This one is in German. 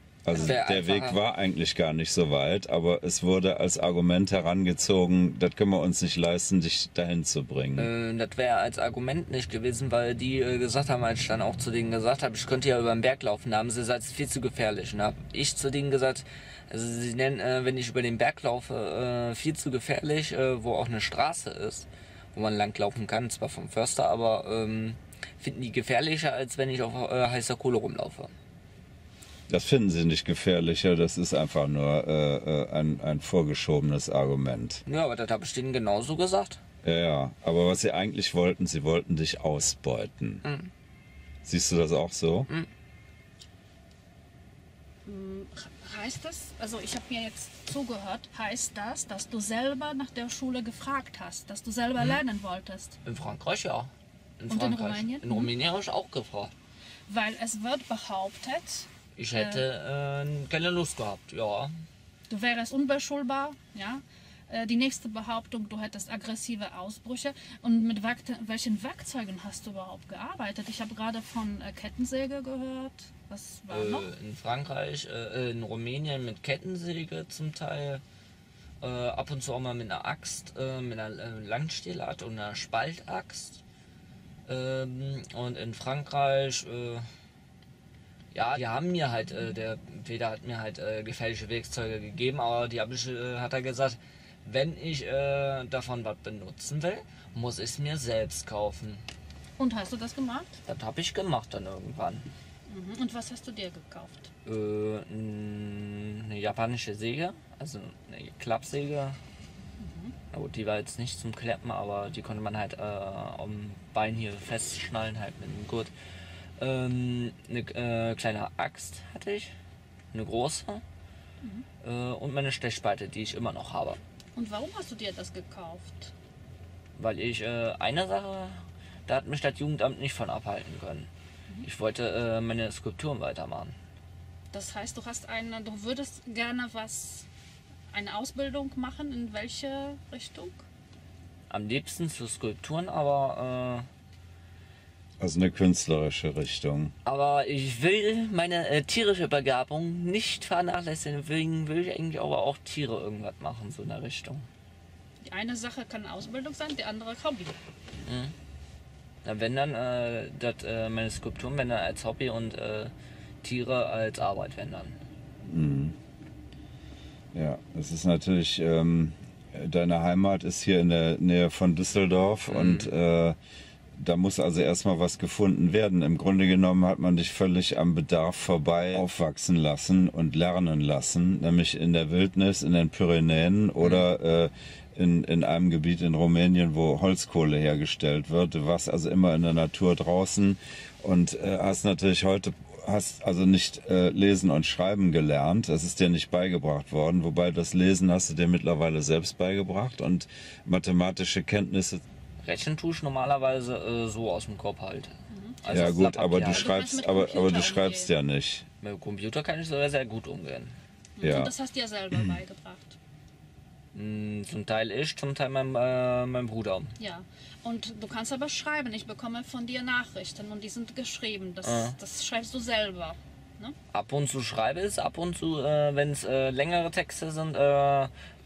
Also der Weg war eigentlich gar nicht so weit, aber es wurde als Argument herangezogen, das können wir uns nicht leisten, dich dahin zu bringen. Äh, das wäre als Argument nicht gewesen, weil die äh, gesagt haben, als ich dann auch zu denen gesagt habe, ich könnte ja über den Berg laufen, da haben sie gesagt, es ist viel zu gefährlich. Und da habe ich zu denen gesagt, also sie nennen, äh, wenn ich über den Berg laufe, äh, viel zu gefährlich, äh, wo auch eine Straße ist, wo man langlaufen kann, zwar vom Förster, aber ähm, finden die gefährlicher, als wenn ich auf äh, heißer Kohle rumlaufe. Das finden sie nicht gefährlicher, das ist einfach nur äh, äh, ein, ein vorgeschobenes Argument. Ja, aber das habe ich denen genauso gesagt. Ja, ja, aber was sie eigentlich wollten, sie wollten dich ausbeuten. Mhm. Siehst du das auch so? Heißt das, also ich habe mir jetzt zugehört, heißt das, dass du selber nach der Schule gefragt hast, dass du selber lernen wolltest? In Frankreich ja. In Und in Frankreich. Rumänien? In Rumänien habe ich auch gefragt. Weil es wird behauptet, Ich hätte äh, keine Lust gehabt, ja. du wärst unbeschulbar, ja. Äh, Die nächste Behauptung, du hättest aggressive Ausbrüche. Und mit welchen Werkzeugen hast du überhaupt gearbeitet? Ich habe gerade von äh, Kettensäge gehört. Was war noch? Äh, in Frankreich, äh, in Rumänien mit Kettensäge zum Teil. Äh, ab und zu auch mal mit einer Axt, äh, mit einer äh, Langstielart und einer Spaltaxt. Ähm, und in Frankreich, äh, ja, die haben mir halt, äh, der Peter hat mir halt äh, gefährliche Werkzeuge gegeben, aber die hab ich, äh, hat er gesagt, wenn ich äh, davon was benutzen will, muss ich es mir selbst kaufen. Und hast du das gemacht? Das habe ich gemacht dann irgendwann. Mhm. Und was hast du dir gekauft? Äh, eine japanische Säge, also eine Klappsäge. Na gut, die war jetzt nicht zum Kleppen, aber die konnte man halt äh, am Bein hier festschnallen, halt mit dem Gurt. Ähm, eine äh, kleine Axt hatte ich, eine große äh, und meine Stechspalte, die ich immer noch habe. Und warum hast du dir das gekauft? Weil ich äh, eine Sache, da hat mich das Jugendamt nicht von abhalten können. Ich wollte äh, meine Skulpturen weitermachen. Das heißt, du hast eine, du würdest gerne was, eine Ausbildung machen. In welche Richtung? Am liebsten zu Skulpturen, aber äh, Also eine künstlerische Richtung. Aber ich will meine äh, tierische Begabung nicht vernachlässigen. Deswegen will ich eigentlich aber auch Tiere irgendwas machen, so in der Richtung. Die eine Sache kann Ausbildung sein, die andere Hobby. Na, wenn dann, äh, dat, äh, meine Skulpturen, wenn dann als Hobby und äh, Tiere als Arbeit, wenn dann. Ja, es ist natürlich, ähm, deine Heimat ist hier in der Nähe von Düsseldorf und äh, da muss also erstmal was gefunden werden. Im Grunde genommen hat man dich völlig am Bedarf vorbei aufwachsen lassen und lernen lassen, nämlich in der Wildnis, in den Pyrenäen oder äh, in, in einem Gebiet in Rumänien, wo Holzkohle hergestellt wird. Du warst also immer in der Natur draußen und äh, hast natürlich heute hast also nicht äh, lesen und schreiben gelernt. Das ist dir nicht beigebracht worden. Wobei das Lesen hast du dir mittlerweile selbst beigebracht und mathematische Kenntnisse. Rechnen tue ich normalerweise äh, so aus dem Kopf halt. Also ja gut, aber du halt. schreibst, aber, aber du schreibst umgehen. ja nicht. Mit dem Computer kann ich sogar sehr gut umgehen. Ja. Und das hast du dir selber beigebracht. Hm, zum Teil ich, zum Teil mein, äh, mein Bruder. Ja. Und du kannst aber schreiben. Ich bekomme von dir Nachrichten und die sind geschrieben. Das, Ah. das schreibst du selber. Ne? Ab und zu schreibe ich es, ab und zu, äh, wenn es äh, längere Texte sind, äh,